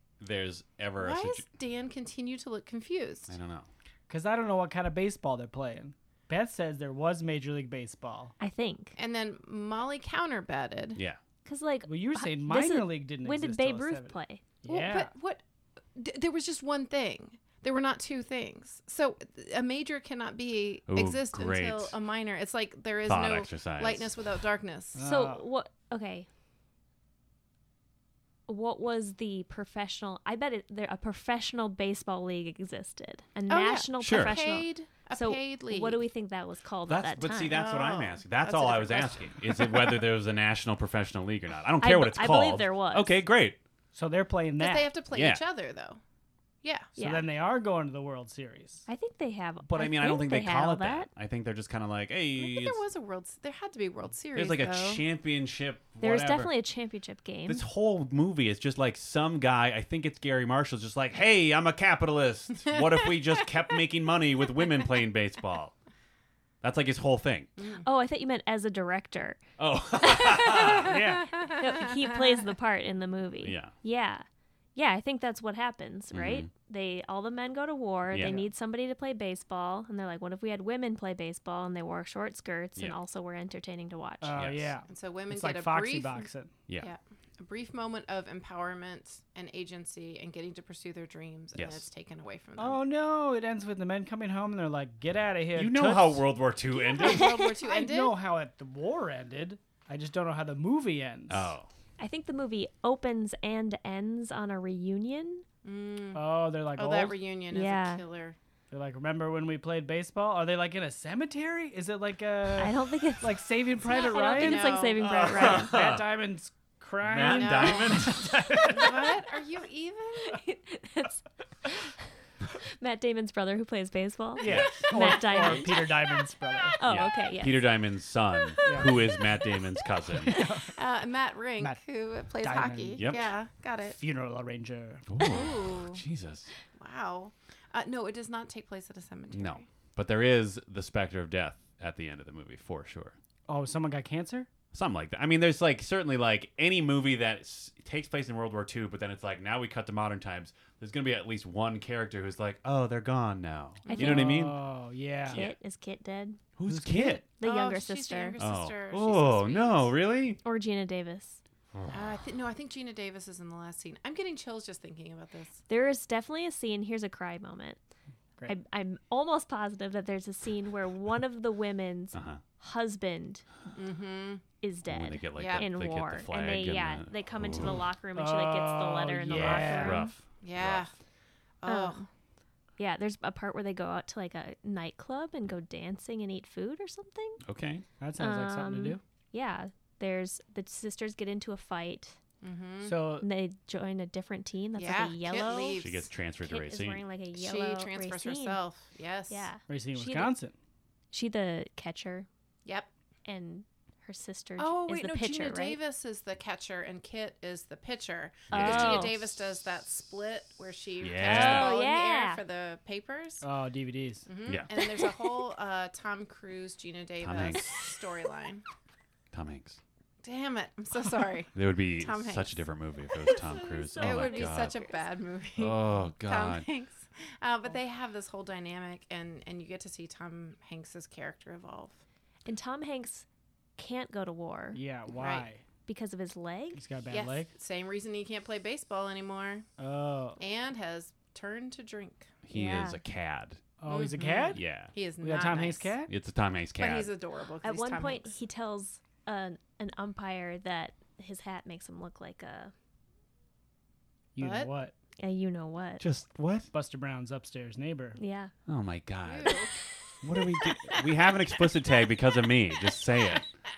there's ever Why a does situ- Dan continue to look confused? I don't know. Because I don't know what kind of baseball they're playing. Beth says there was Major League Baseball. I think And then Molly counterbetted. Yeah. because like Well, you were uh, saying this minor is- league didn't When did exist till Babe the Ruth 70s. play? Well, Yeah. but what? d- there was just one thing. There were not two things. So a major cannot be Ooh, exist great. until a minor. It's like there is Thought no exercise. lightness without darkness. Ah. So what? Okay. What was the professional? I bet it, there a professional baseball league existed, a Oh, yeah. national Sure. professional. Paid a so paid league. what do we think that was called That's at that but time? see that's what I'm Oh, asking. That's, that's a all I was different asking. Is it whether there was a national professional league or not? I don't I care be- what it's I called. believe there was. Okay, great. So they're playing that. Because they have to play Yeah. each other though. Yeah. so Yeah. then they are going to the World Series. I think they have. But I, mean, I don't think they, had call all it that. I think they're just kind of like, hey, I think it's- there was a world. There had to be World Series. there's like a though. championship. There's whatever. definitely a championship game. This whole movie is just like some guy. I think it's Gary Marshall's just like, hey, I'm a capitalist. What if we just kept making money with women playing baseball? That's like his whole thing. oh, I thought you meant as a director. Oh, yeah. No, he plays the part in the movie. Yeah. Mm-hmm. Yeah. Yeah, I think that's what happens, right? They all the men go to war, Yeah. they need somebody to play baseball, and they're like, What if we had women play baseball and they wore short skirts and Yeah. Uh, also were entertaining to watch? Oh Yes. yeah. And so women It's get like a Foxy brief. boxing. yeah. Yeah. A brief moment of empowerment and agency and getting to pursue their dreams, and Yes. then it's taken away from them. Oh no! It ends with the men coming home and they're like, "Get out of here!" You know toots." how World War II ended? World War II I ended. know how it, the war ended. I just don't know how the movie ends. oh, I think the movie opens and ends on a reunion. Oh, they're like Oh, old. that reunion is Yeah. a killer. they're like, "Remember when we played baseball?" Are they like in a cemetery? Is it like Uh, a I don't think it's like Saving Private I don't Ryan? think it's like No. saving Private Ryan. Matt Diamond's Matt crying. No. Diamond? what are you even? It's- Matt Damon's brother who plays baseball. Yeah. Matt or, or Diamond. Peter Diamond's brother. Oh, Yeah. okay, yeah. Peter Diamond's son, who is Matt Damon's cousin. Uh, Matt Rink, Matt who plays Diamond. hockey. Yep. Yeah, got it. Funeral arranger. Ooh, Ooh. Jesus. Wow. Uh, no, it does not take place at a cemetery. No. But there is the specter of death at the end of the movie, for sure. Oh, someone got cancer. Something like that. I mean, there's like certainly like any movie that s- takes place in World War II, but then it's like now we cut to modern times. There's going to be at least one character who's like, oh, they're gone now. I you know what I mean? Oh yeah. Kit is Kit dead? Who's Kit? The Oh, younger she's the sister. younger Oh, sister. She's so oh sweet. no, really? Or Gina Davis. Uh, I thi- no, I think Gina Davis is in the last scene. I'm getting chills just thinking about this. There is definitely a scene. Here's a cry moment. Great. I'm, I'm almost positive that there's a scene where one of the women's Uh-huh. husband Mm-hmm. is dead When they get like Yeah. the, in they war, get the flag and they yeah the- they come into the locker room and she like gets the Oh, letter in the yeah. locker room. rough. Yeah. Rough. Oh, Yeah, there's a part where they go out to like a nightclub and go dancing and eat food or something. Okay. That sounds like something to do. Um, Yeah, there's the sisters get into a fight Mm-hmm. Um, So and they join a different team that's Yeah, like a Kit yellow. leaves. She gets transferred to Kit is Racine. wearing like a she yellow. transfers Racine. herself. Yes. Yeah, Racine, She- Wisconsin. she the catcher Yep. and her sister Oh is wait, the no. pitcher, Gina right? Davis is the catcher, and Kit is the pitcher. Yeah. Because Gina Oh. Davis does that split where she Yeah. catches the ball Oh, in the air yeah. for the papers. Oh, DVDs. Mhm. Yeah. And there's a whole uh, Tom Cruise, Gina Davis Hanks. storyline. Tom Hanks. Damn it! I'm so sorry. There would be Tom such Hanks. a different movie if it was Tom Cruise. oh, it my would be God. such a bad movie. Oh Tom God. Hanks. Uh, but Oh. they have this whole dynamic, and and you get to see Tom Hanks's character evolve. And Tom Hanks can't go to war Yeah. Why? because of his leg. He's got a bad yes. leg. Same reason he can't play baseball anymore, Oh. and has turned to drink. He Yeah. is a cad. Oh, he's a cat. Yeah. He is We not got Tom nice. Hanks cat. It's a Tom Hanks But cad. he's adorable. 'cause At he's one Tom point, Hanks. he tells an, an umpire that his hat makes him look like a You know What? what? a you know what. Just what? Buster Brown's upstairs neighbor. yeah. Oh my god. Ew. What are we do- We have an explicit tag because of me. Just say it.